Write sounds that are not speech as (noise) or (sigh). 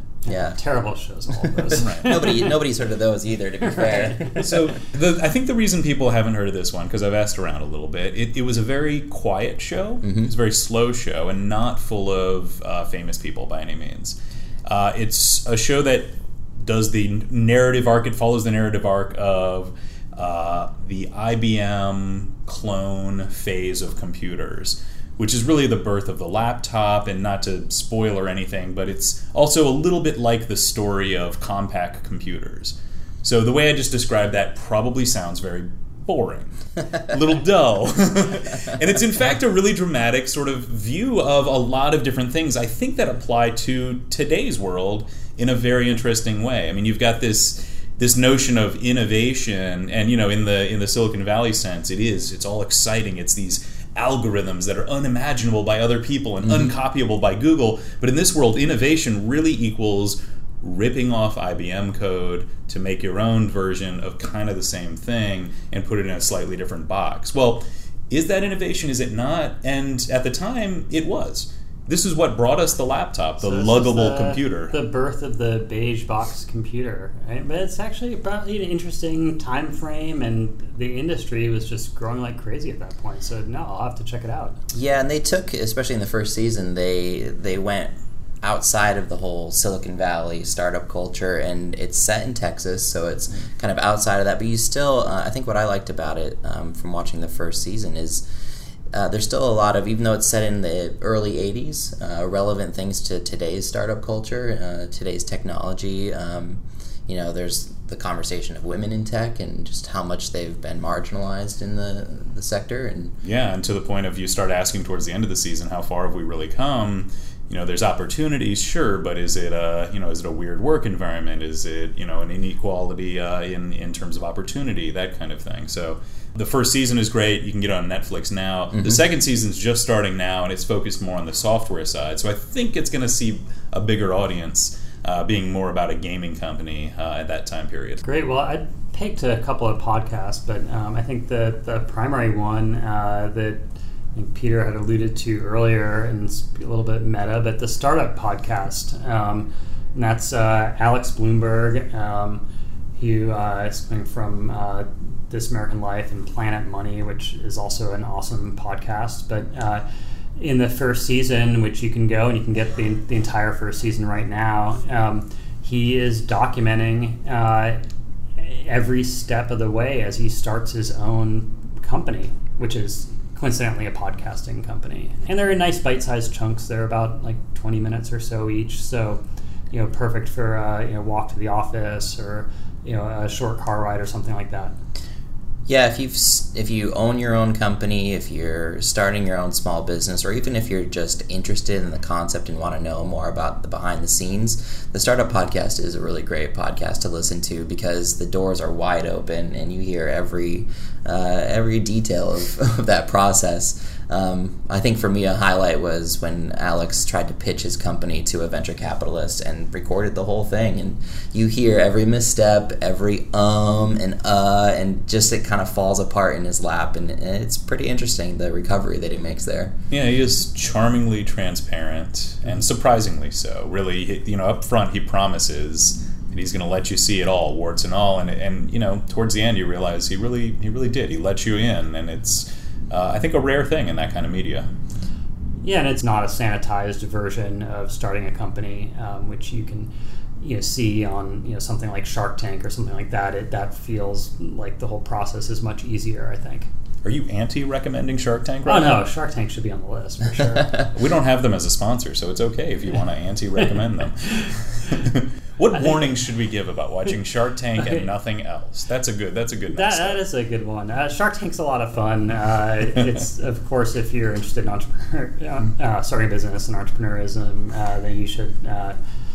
Yeah. Terrible shows, all of (laughs) those. Right. Nobody, nobody's heard of those either. To be fair. So the, I think the reason people haven't heard of this one because I've asked around a little bit. It, it was a very quiet show. It was a very slow show and not full of uh, famous people by any means. Uh, it's a show that does the narrative arc. It follows the narrative arc of uh, the IBM clone phase of computers. Which is really the birth of the laptop, and not to spoil or anything, but it's also a little bit like the story of Compaq computers. So the way I just described that probably sounds very boring, a little (laughs) dull. and it's in fact a really dramatic sort of view of a lot of different things I think that apply to today's world in a very interesting way. I mean, you've got this this notion of innovation and you know in the in the Silicon Valley sense it is it's all exciting. It's these algorithms that are unimaginable by other people and mm-hmm. uncopyable by Google, but in this world innovation really equals ripping off IBM code to make your own version of kind of the same thing and put it in a slightly different box. Well, is that innovation? Is it not? And at the time, it was. This is what brought us the laptop, the So luggable the- computer. The birth of the beige box computer. Right? But it's actually probably an interesting time frame, and the industry was just growing like crazy at that point. So no, I'll have to check it out. Yeah, and they took, especially in the first season, they they went outside of the whole Silicon Valley startup culture, and it's set in Texas, so it's kind of outside of that. But you still, uh, I think, what I liked about it um, from watching the first season is. Uh, there's still a lot of, even though it's set in the early 80s, uh, relevant things to today's startup culture, uh, today's technology. Um, you know, there's the conversation of women in tech and just how much they've been marginalized in the, the sector. And Yeah, and to the point of you start asking towards the end of the season, how far have we really come? You know, there's opportunities, sure, but is it a you know is it a weird work environment? Is it you know an inequality uh, in in terms of opportunity, that kind of thing? So the first season is great. You can get it on Netflix now. The second season's just starting now, and it's focused more on the software side. So I think it's going to see a bigger audience, uh, being more about a gaming company uh, at that time period. Great. Well, I picked a couple of podcasts, but um, I think the the primary one uh, that I think Peter had alluded to earlier, and it's a little bit meta, but the startup podcast. Um, and that's uh, Alex Blumberg, um, who uh, is coming from uh, This American Life and Planet Money, which is also an awesome podcast. But uh, in the first season, which you can go and you can get the, the entire first season right now, um, he is documenting uh, every step of the way as he starts his own company, which is coincidentally a podcasting company. And they're in nice bite-sized chunks. They're about like 20 minutes or so each. So, you know, perfect for uh, you know walk to the office or you know a short car ride or something like that. Yeah, if you've if you own your own company, if you're starting your own small business, or even if you're just interested in the concept and want to know more about the behind the scenes, the Startup Podcast is a really great podcast to listen to because the doors are wide open and you hear every uh, every detail of, (laughs) of that process. Um, I think for me, a highlight was when Alex tried to pitch his company to a venture capitalist and recorded the whole thing. And you hear every misstep, every um and uh, and just it kind of falls apart in his lap. And it's pretty interesting the recovery that he makes there. Yeah, he is charmingly transparent and surprisingly so. Really, you know, up front he promises that he's going to let you see it all, warts and all, and and you know, towards the end you realize he really he really did. He let you in, and it's uh, I think a rare thing in that kind of media. Yeah, and it's not a sanitized version of starting a company, um, which you can you know see on you know something like Shark Tank or something like that. It that feels like the whole process is much easier. I think. Are you anti recommending Shark Tank? Oh Right no, now? Shark Tank should be on the list for sure. (laughs) We don't have them as a sponsor, so it's okay if you want to anti recommend them. (laughs) what warnings should we give about watching Shark Tank and nothing else? That's a good. That's a good. That, that is a good one. Uh, Shark Tank's a lot of fun. Uh, it's (laughs) of course if you're interested in entrepreneur, (laughs) uh, starting a business and entrepreneurism, uh, then you should uh,